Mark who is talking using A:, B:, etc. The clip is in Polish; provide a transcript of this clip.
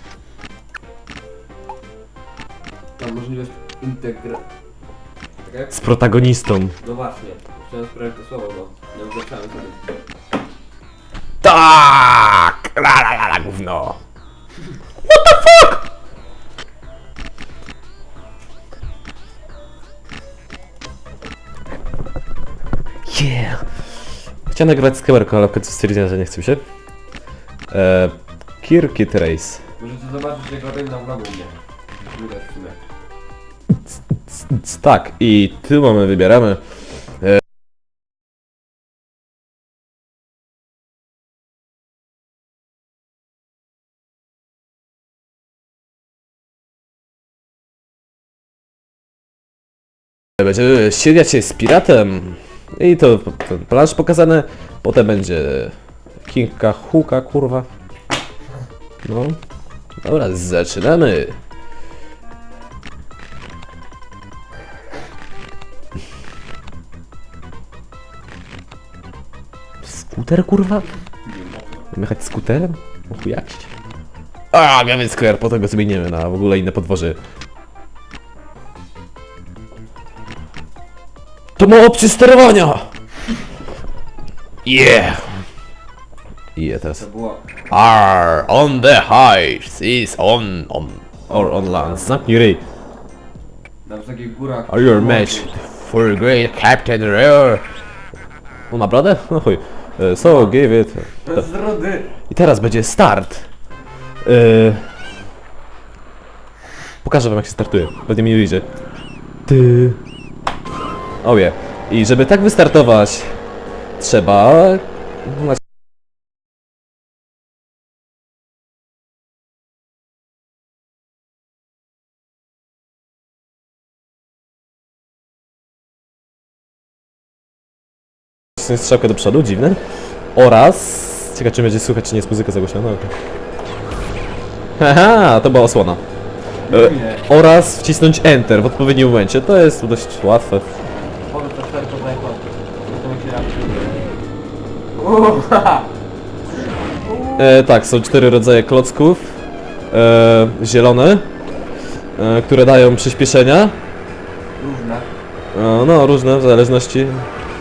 A: integra... Czekaj.
B: Z protagonistą.
A: No właśnie, chciałem sprawdzić to słowo, bo nie zacząłem sobie.
B: Tak! La la la la gówno! What the fuck? Yeah! Chciałem nagrywać z kamerką, ale w końcu stwierdziłem, że nie chce mi się. Eee, Kirkit Race.
A: Możecie zobaczyć jak robię na vlogu mnie. Widać w sumie.
B: Tak, i tu mamy, wybieramy. E, Będziemy ścigać się z piratem. I to ten plansz pokazany. Potem będzie Kinga Huka, kurwa. No. Dobra, zaczynamy. Skuter, kurwa? Mam jechać skuterem? Ochujacić? A, Gavin Square, potem go zmienimy na w ogóle inne podwozie. To ma opcję sterowania! Yeah! Yeah, teraz.
A: Było...
B: R on the heights is on, on, or on land. Zamknij ryj.
A: Na wysokich górach...
B: Are your match for great Captain Rare? On ma brodę? No chuj. E, So, give it.
A: Bez rudy!
B: I teraz będzie start. Yy... Pokażę wam jak się startuje. Pewnie mi nie wyjdzie. Ty. Oje. I żeby tak wystartować, trzeba... nacisnąć strzałkę do przodu, dziwne. Oraz... Ciekawe czy będzie słychać, czy nie jest muzyka zagłośniona. Okay. Haha, to była osłona. E,
A: Nie.
B: oraz wcisnąć Enter w odpowiednim momencie. To jest dość łatwe.
A: Potem to cztery to zajęło. To mi się
B: E, tak, są cztery rodzaje klocków. E, zielone, e, które dają przyspieszenia.
A: Różne.
B: E, no, różne w zależności.